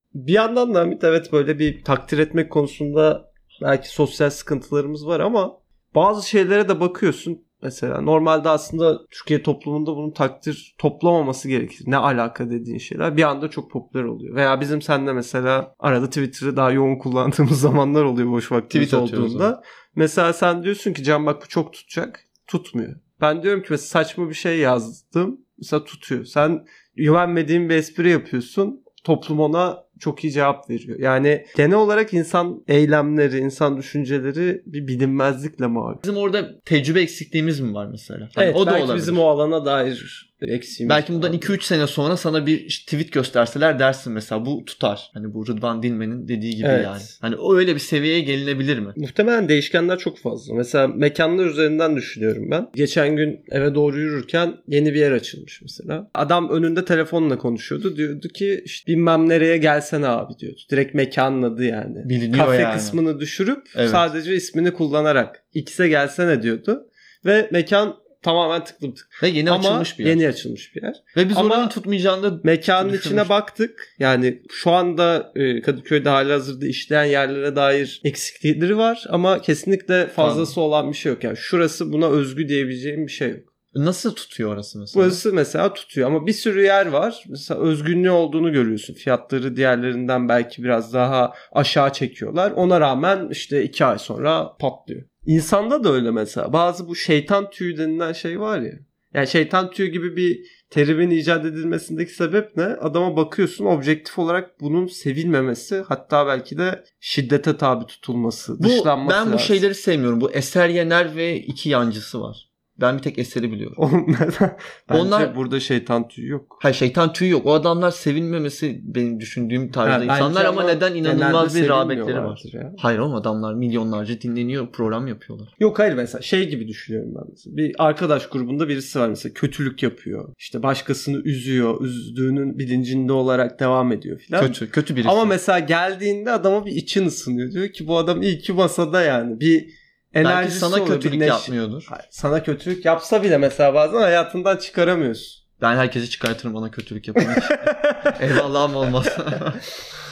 Bir yandan da Hamit evet böyle bir takdir etmek konusunda belki sosyal sıkıntılarımız var ama bazı şeylere de bakıyorsun. Mesela normalde aslında Türkiye toplumunda bunun takdir toplamaması gerekir. Ne alaka dediğin şeyler bir anda çok popüler oluyor. Veya bizim seninle mesela arada Twitter'ı daha yoğun kullandığımız zamanlar oluyor boş vaktimiz Tweet atıyoruz olduğunda. Mesela sen diyorsun ki Can bak bu çok tutacak. Tutmuyor. Ben diyorum ki mesela saçma bir şey yazdım. Mesela tutuyor. Sen güvenmediğin bir espri yapıyorsun. Toplum ona çok iyi cevap veriyor. Yani genel olarak insan eylemleri, insan düşünceleri bir bilinmezlikle mağlup. Bizim orada tecrübe eksikliğimiz mi var mesela? Hani Evet, o da belki olabilir. bizim o alana dair eksiğimiz. Belki bundan var. 2-3 sene sonra sana bir tweet gösterseler dersin mesela bu tutar. Hani bu Rıdvan Dilmen'in dediği gibi Evet. yani. Hani o öyle bir seviyeye gelinebilir mi? Muhtemelen değişkenler çok fazla. Mesela mekanlar üzerinden düşünüyorum ben. Geçen gün eve doğru yürürken yeni bir yer açılmış mesela. Adam önünde telefonla konuşuyordu. Diyordu ki işte bilmem nereye gelsene abi diyordu. Direkt mekanın adı yani. Biliniyor kafe yani. kısmını düşürüp Evet. sadece ismini kullanarak X'e gelsene diyordu. Ve mekan tamamen tıklım tık. Ve yeni Ama açılmış bir yer. yeni açılmış bir yer. Ve biz Ama- oranın tutmayacağını da Mekanın Düşünmüş. içine baktık. Yani şu anda e, Kadıköy'de halihazırda işleyen yerlere dair eksiklikleri var ama kesinlikle fazlası olan bir şey yok. Yani şurası buna özgü diyebileceğim bir şey yok. nasıl tutuyor orası mesela? Burası mesela tutuyor ama bir sürü yer var. Mesela özgünlüğü olduğunu görüyorsun. Fiyatları diğerlerinden belki biraz daha aşağı çekiyorlar. Ona rağmen işte iki ay sonra patlıyor. İnsanda da öyle mesela. Bazı bu şeytan tüyü denilen şey var ya. Yani şeytan tüyü gibi bir terimin icat edilmesindeki sebep ne? Adama bakıyorsun objektif olarak bunun sevilmemesi hatta belki de şiddete tabi tutulması, Bu, ben bu dışlanması lazım. şeyleri sevmiyorum. Bu Eser Yener ve iki yancısı var. Ben bir tek Eser'i biliyorum. Oğlum neden? Bence Onlar- burada şeytan tüyü yok. Hayır şeytan tüyü yok. O adamlar sevilmemesi benim düşündüğüm tarzda Ha, bence insanlar ama neden inanılmaz genelde bir rağbetleri var. sevilmiyorlardır ya. Hayır oğlum adamlar milyonlarca dinleniyor, program yapıyorlar. Yok hayır mesela şey gibi düşünüyorum ben mesela. Bir arkadaş grubunda birisi var mesela kötülük yapıyor. İşte başkasını üzüyor. Üzdüğünün bilincinde olarak devam ediyor filan. Kötü, kötü birisi. Ama mesela geldiğinde adama bir için ısınıyor. Diyor ki bu adam iyi ki masada yani. Bir Belki enerjisi sana oluyor, bir kötülük neşe- yapmıyordur. Hayır, sana kötülük yapsa bile mesela bazen hayatından çıkaramıyorsun. Ben herkesi çıkartırım bana kötülük yapan. Eyvallahım olmaz.